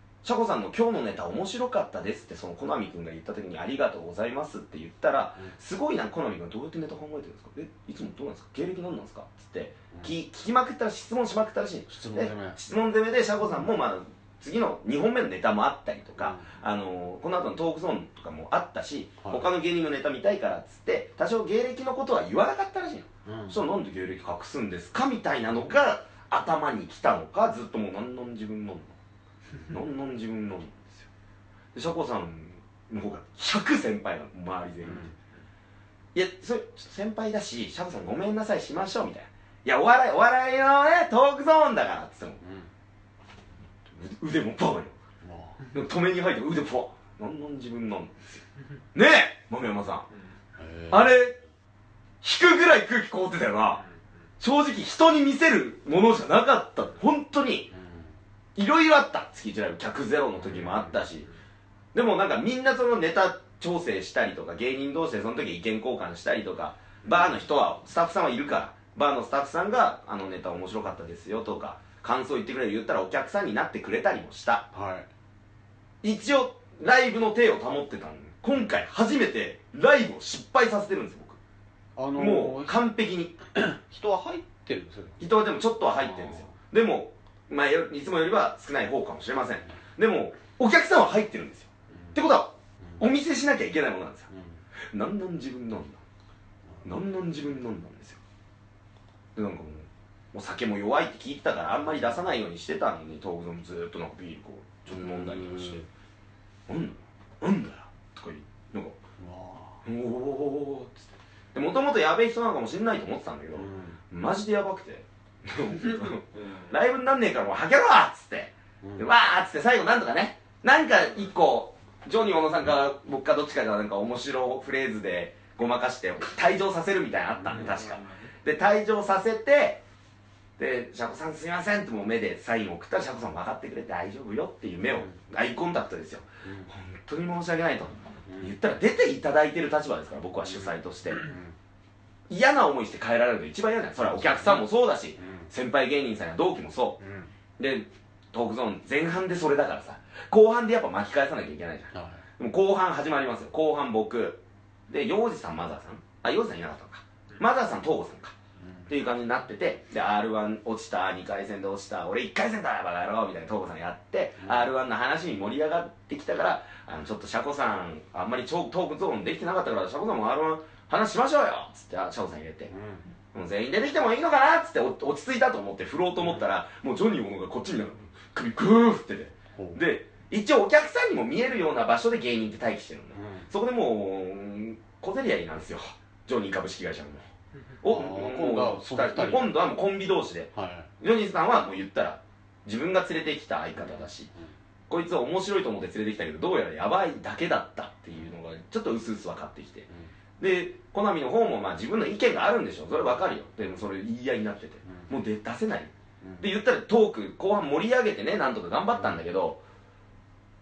シャコさんの「今日のネタ面白かったです」ってそのコナミ君が言った時に「ありがとうございます」って言ったらうんすごいなコナミ君どうやってネタ考えてるんですかえいつもどうなんですか芸歴何なんですかつってうん聞聞きまくったら質問しまくったらしいの質問で攻め質問攻めでシャコさんもまあ次の2本目のネタもあったりとか、うあのこの後のトークゾーンとかもあったし、はい他の芸人のネタ見たいからっつって多少芸歴のことは言わなかったらしいの、うそんしたらなんで芸歴隠すんですかみたいなのが頭に来たのかずっともうなんなん自分なんのなんなん自分なんのですよでシャコさんの方が100先輩なの周り全員、いやそれちょっと先輩だしシャコさんごめんなさいしましょうみたいないやお笑いお笑いのねトークゾーンだからっつってもうんう腕もバーよも止めに入って腕パワなんなん自分なんですよねえ豆山さんうへーあれ引くぐらい空気凍ってたよな正直人に見せるものじゃなかった本当にういろいろあった月一ライブ客ゼロの時もあったしでもなんかみんなそのネタ調整したりとか芸人同士でその時意見交換したりとかバーの人はスタッフさんはいるからバーのスタッフさんがあのネタ面白かったですよとか感想言ってくれる言ったらお客さんになってくれたりもしたんはい一応ライブの手を保ってたんで今回初めてライブを失敗させてるんですあの僕ーもう完璧に人は入ってるんですよ伊藤はでもちょっとは入ってるんですよでも、まあ、よいつもよりは少ない方かもしれませんでもお客さんは入ってるんですよってことはお見せしなきゃいけないものなんですよなんなん自分なんだなんなん自分なんなんですよでなんかもうお酒も弱いって聞いてたからあんまり出さないようにしてたのに東北もずっとなんかビールこうちょっと飲んだりとかして「なんだなんだよ」とか言うなんか「おーおーおーおー」っつってもともとやべえ人なのかもしれないと思ってたんだけど、マジでやばくてライブになんねえからもうはけろっつってでわーっつって最後なんとかねなんか一個ジョニー小野さんか僕かどっちかがなんか面白フレーズでごまかして退場させるみたいなのあったんで確かで退場させてで「シャコさんすいません」ってもう目でサイン送ったらシャコさん分かってくれて大丈夫よっていう目をアイコンタクトですよ本当に申し訳ないと言ったら出ていただいてる立場ですから僕は主催として嫌な思いして帰られるの一番嫌じゃないそれはお客さんもそうだし先輩芸人さんや同期もそうでトークゾーン前半でそれだからさ後半でやっぱ巻き返さなきゃいけないじゃんでも後半始まりますよ後半僕で洋二さんマザーさんあ洋二さんいなかったのかマザーさん東郷さんかっていう感じになっててで r 1落ちた2回戦で落ちた俺1回戦だバカ野郎みたいな東郷さんやって、r 1の話に盛り上がってきたからあのちょっとシャコさんあんまりトートークゾーンできてなかったからシャコさんも r 1話しましょうよっつってあシャコさん入れて、もう全員出てきてもいいのかなっつってお落ち着いたと思って振ろうと思ったら、もうジョニーものがこっちになる首グー振っててで一応お客さんにも見えるような場所で芸人って待機してるのね、そこでもううん小競り合いなんですよジョニー株式会社のおあーもう今度はそう二人今度はもうコンビ同士でジョニーさんはもう言ったら自分が連れてきた相方だし、うんこいつは面白いと思って連れてきたけどどうやらやばいだけだったっていうのがちょっとうすうす分かってきて、でコナミの方もまあ自分の意見があるんでしょそれ分かるよでもそれ言い合いになってて、もうで出せないで言ったらトーク後半盛り上げてねなんとか頑張ったんだけど